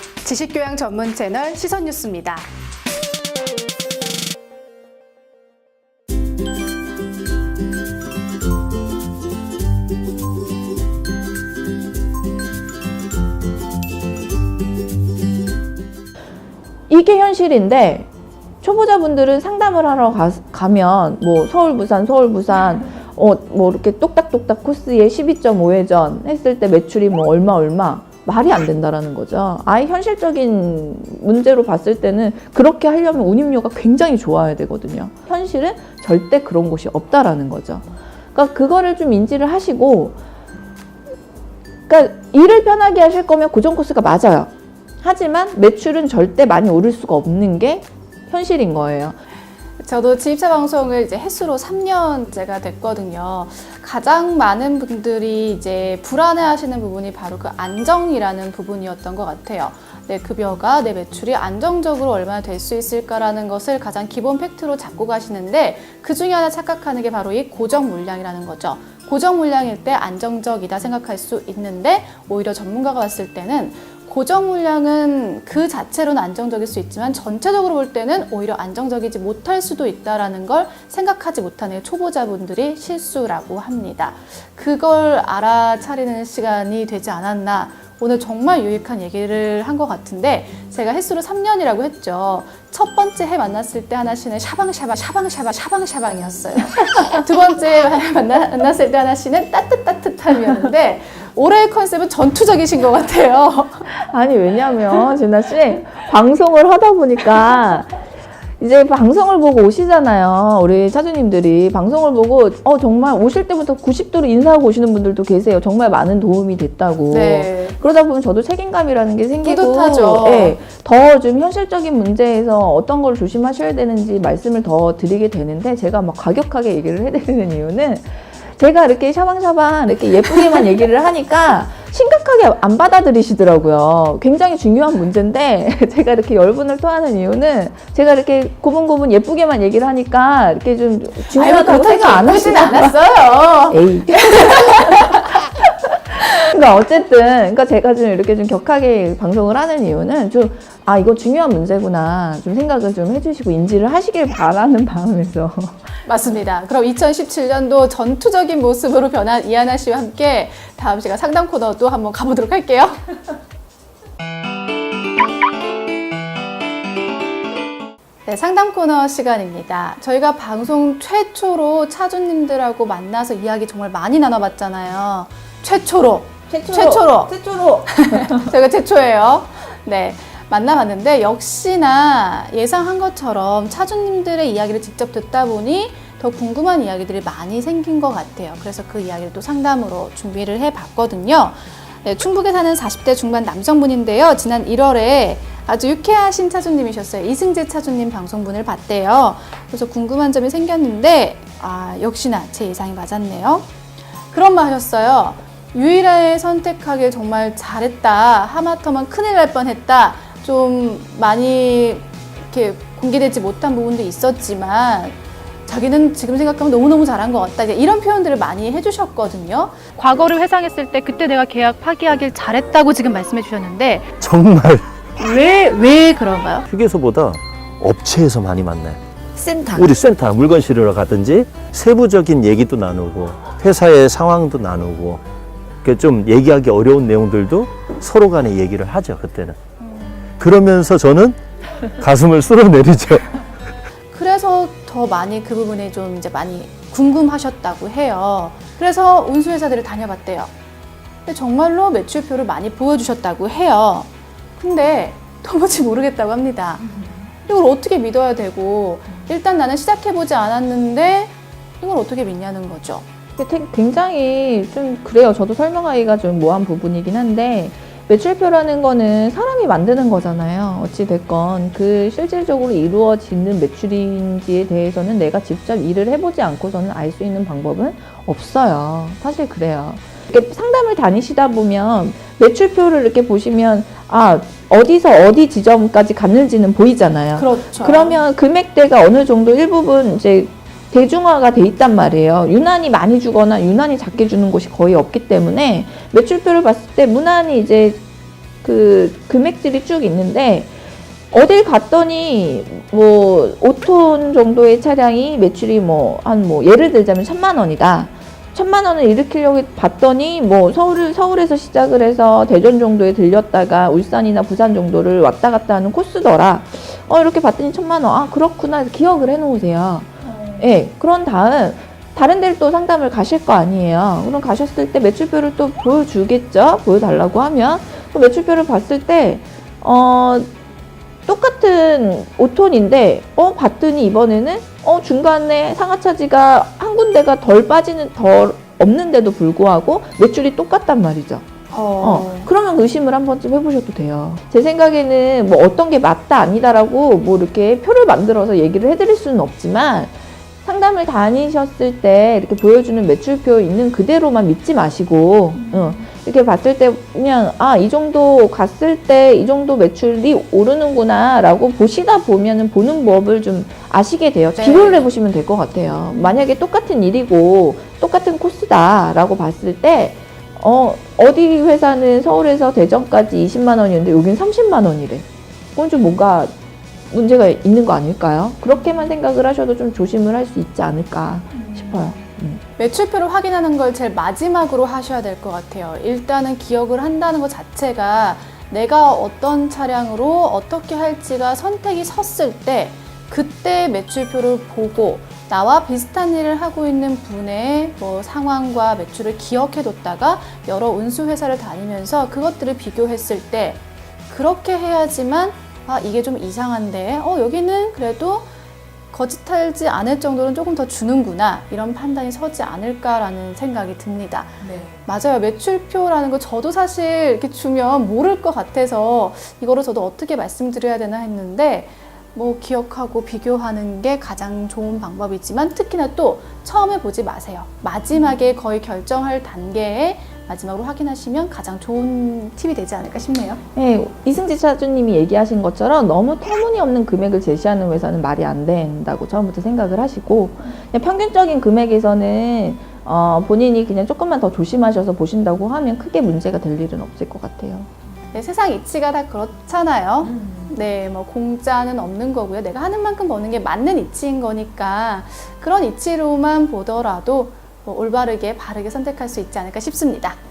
지식교양 전문 채널 시선뉴스입니다. 이게 현실인데 초보자분들은 상담을 하러 가, 면뭐 서울 부산 서울 부산 어 뭐 이렇게 똑딱똑딱 코스에 12.5회전 했을 때 매출이 뭐 얼마 얼마 말이 안 된다라는 거죠. 아예 현실적인 문제로 봤을 때는 그렇게 하려면 운임료가 굉장히 좋아야 되거든요. 현실은 절대 그런 곳이 없다라는 거죠. 그러니까 그거를 좀 인지를 하시고 그러니까 일을 편하게 하실 거면 고정 코스가 맞아요. 하지만 매출은 절대 많이 오를 수가 없는 게 현실인 거예요. 저도 지입사 방송을 이제 횟수로 3년째가 됐거든요. 가장 많은 분들이 이제 불안해 하시는 부분이 바로 그 안정이라는 부분이었던 것 같아요. 내 급여가 내 매출이 안정적으로 얼마나 될 수 있을까라는 것을 가장 기본 팩트로 잡고 가시는데 그 중에 하나 착각하는 게 바로 이 고정 물량이라는 거죠. 고정 물량일 때 안정적이다 생각할 수 있는데 오히려 전문가가 봤을 때는 고정 물량은 그 자체로는 안정적일 수 있지만 전체적으로 볼 때는 오히려 안정적이지 못할 수도 있다라는 걸 생각하지 못하는 초보자분들이 실수라고 합니다. 그걸 알아차리는 시간이 되지 않았나. 오늘 정말 유익한 얘기를 한 것 같은데 제가 횟수로 3년이라고 했죠. 첫 번째 해 만났을 때 하나 씨는 샤방샤방 샤방샤방 샤방샤방이었어요. 두 번째 만나, 만났을 때 하나 씨는 따뜻따뜻함이었는데 올해의 컨셉은 전투적이신 것 같아요. 아니 왜냐면 진아 씨 방송을 하다 보니까 이제 방송을 보고 오시잖아요. 우리 차주님들이 방송을 보고 어 정말 오실 때부터 90도로 인사하고 오시는 분들도 계세요. 정말 많은 도움이 됐다고. 네. 그러다 보면 저도 책임감이라는 게 생기고 뿌듯하죠. 예, 더좀 현실적인 문제에서 어떤 걸 조심하셔야 되는지 말씀을 더 드리게 되는데 제가 막 과격하게 얘기를 해드리는 이유는 제가 이렇게 샤방샤방 이렇게 예쁘게만 얘기를 하니까 심각하게 안 받아들이시더라고요. 굉장히 중요한 문제인데 제가 이렇게 열분을 토하는 이유는 제가 이렇게 고분고분 예쁘게만 얘기를 하니까 이렇게 좀 중요하다고 생각 안 하시나 봐. 않았어요. 에이. 그러니까 어쨌든, 그러니까 제가 좀 이렇게 좀 격하게 방송을 하는 이유는 좀, 아, 이거 중요한 문제구나. 좀 생각을 좀 해주시고 인지를 하시길 바라는 마음에서. 맞습니다. 그럼 2017년도 전투적인 모습으로 변한 이하나 씨와 함께 다음 시간 상담 코너도 한번 가보도록 할게요. 네, 상담 코너 시간입니다. 저희가 방송 최초로 차주님들하고 만나서 이야기 정말 많이 나눠봤잖아요. 최초로. 최초로. 최초로. 제가 최초예요. 네. 만나봤는데 역시나 예상한 것처럼 차주님들의 이야기를 직접 듣다 보니 더 궁금한 이야기들이 많이 생긴 것 같아요. 그래서 그 이야기를 또 상담으로 준비를 해봤거든요. 네, 충북에 사는 40대 중반 남성분인데요. 지난 1월에 아주 유쾌하신 차주님이셨어요. 이승재 차주님 방송분을 봤대요. 그래서 궁금한 점이 생겼는데 아, 역시나 제 예상이 맞았네요. 그런 말 하셨어요. 유일하게 선택하길 정말 잘했다. 하마터면 큰일 날 뻔했다. 좀 많이 이렇게 공개되지 못한 부분도 있었지만 자기는 지금 생각하면 너무너무 잘한 것 같다. 이제 이런 표현들을 많이 해주셨거든요. 과거를 회상했을 때 그때 내가 계약 파기하길 잘했다고 지금 말씀해 주셨는데 정말 왜, 왜 그런가요? 휴게소보다 업체에서 많이 만나요. 센터. 우리 센터 물건 실으러 가든지 세부적인 얘기도 나누고 회사의 상황도 나누고 그 좀 얘기하기 어려운 내용들도 서로 간에 얘기를 하죠 그때는. 그러면서 저는 가슴을 쓸어내리죠. 그래서 더 많이 그 부분에 좀 이제 많이 궁금하셨다고 해요. 그래서 운수회사들을 다녀봤대요. 근데 정말로 매출표를 많이 보여주셨다고 해요. 근데 도무지 모르겠다고 합니다. 이걸 어떻게 믿어야 되고, 일단 나는 시작해보지 않았는데, 이걸 어떻게 믿냐는 거죠. 굉장히 좀 그래요. 저도 설명하기가 좀 모호한 부분이긴 한데 매출표라는 거는 사람이 만드는 거잖아요. 어찌 됐건 그 실질적으로 이루어지는 매출인지에 대해서는 내가 직접 일을 해보지 않고서는 알 수 있는 방법은 없어요. 사실 그래요. 이렇게 상담을 다니시다 보면 매출표를 이렇게 보시면 아 어디서 어디 지점까지 갔는지는 보이잖아요. 그렇죠. 그러면 금액대가 어느 정도 일부분 이제 대중화가 돼 있단 말이에요. 유난히 많이 주거나 유난히 작게 주는 곳이 거의 없기 때문에 매출표를 봤을 때 무난히 이제 그 금액들이 쭉 있는데 어딜 갔더니 뭐 5톤 정도의 차량이 매출이 뭐 한뭐 예를 들자면 천만 원이다. 천만 원을 일으키려고 봤더니 뭐 서울 서울에서 시작을 해서 대전 정도에 들렸다가 울산이나 부산 정도를 왔다 갔다 하는 코스더라. 어 이렇게 봤더니 천만 원. 아 그렇구나. 기억을 해 놓으세요. 예. 그런 다음 다른 데를 또 상담을 가실 거 아니에요. 그럼 가셨을 때 매출표를 또 보여주겠죠. 보여달라고 하면 그 매출표를 봤을 때 어. 똑같은 5톤인데 어 봤더니 이번에는 어 중간에 상하차지가 한 군데가 덜 빠지는 덜 없는데도 불구하고 매출이 똑같단 말이죠. 어, 그러면 의심을 한 번쯤 해보셔도 돼요. 제 생각에는 뭐 어떤 게 맞다 아니다라고 뭐 이렇게 표를 만들어서 얘기를 해드릴 수는 없지만 상담을 다니셨을 때 이렇게 보여주는 매출표 있는 그대로만 믿지 마시고 어, 이렇게 봤을 때 그냥 아 이 정도 갔을 때 이 정도 매출이 오르는구나라고 보시다 보면은 보는 법을 좀 아시게 돼요. 네. 비교를 해보시면 될 것 같아요. 만약에 똑같은 일이고 똑같은 코스다라고 봤을 때 어, 어디 회사는 서울에서 대전까지 20만 원이었는데 여긴 30만 원이래. 그건 좀 뭔가 문제가 있는 거 아닐까요? 그렇게만 생각을 하셔도 좀 조심을 할 수 있지 않을까 싶어요. 매출표를 확인하는 걸 제일 마지막으로 하셔야 될 것 같아요. 일단은 기억을 한다는 것 자체가 내가 어떤 차량으로 어떻게 할지가 선택이 섰을 때 그때 매출표를 보고 나와 비슷한 일을 하고 있는 분의 뭐 상황과 매출을 기억해 뒀다가 여러 운수 회사를 다니면서 그것들을 비교했을 때 그렇게 해야지만 아 이게 좀 이상한데 어 여기는 그래도 거짓 하지 않을 정도는 조금 더 주는구나 이런 판단이 서지 않을까라는 생각이 듭니다. 맞아요. 매출표라는 거 저도 사실 이렇게 주면 모를 것 같아서 이거를 저도 어떻게 말씀드려야 되나 했는데 뭐 기억하고 비교하는 게 가장 좋은 방법이지만 특히나 또 처음에 보지 마세요. 마지막에 거의 결정할 단계에 마지막으로 확인하시면 가장 좋은 팁이 되지 않을까 싶네요. 네, 이승지 차주님이 얘기하신 것처럼 너무 터무니없는 금액을 제시하는 회사는 말이 안 된다고 처음부터 생각을 하시고 그냥 평균적인 금액에서는 어, 본인이 그냥 조금만 더 조심하셔서 보신다고 하면 크게 문제가 될 일은 없을 것 같아요. 네, 세상 이치가 다 그렇잖아요. 네, 뭐 공짜는 없는 거고요. 내가 하는 만큼 버는 게 맞는 이치인 거니까 그런 이치로만 보더라도 뭐 올바르게 바르게 선택할 수 있지 않을까 싶습니다.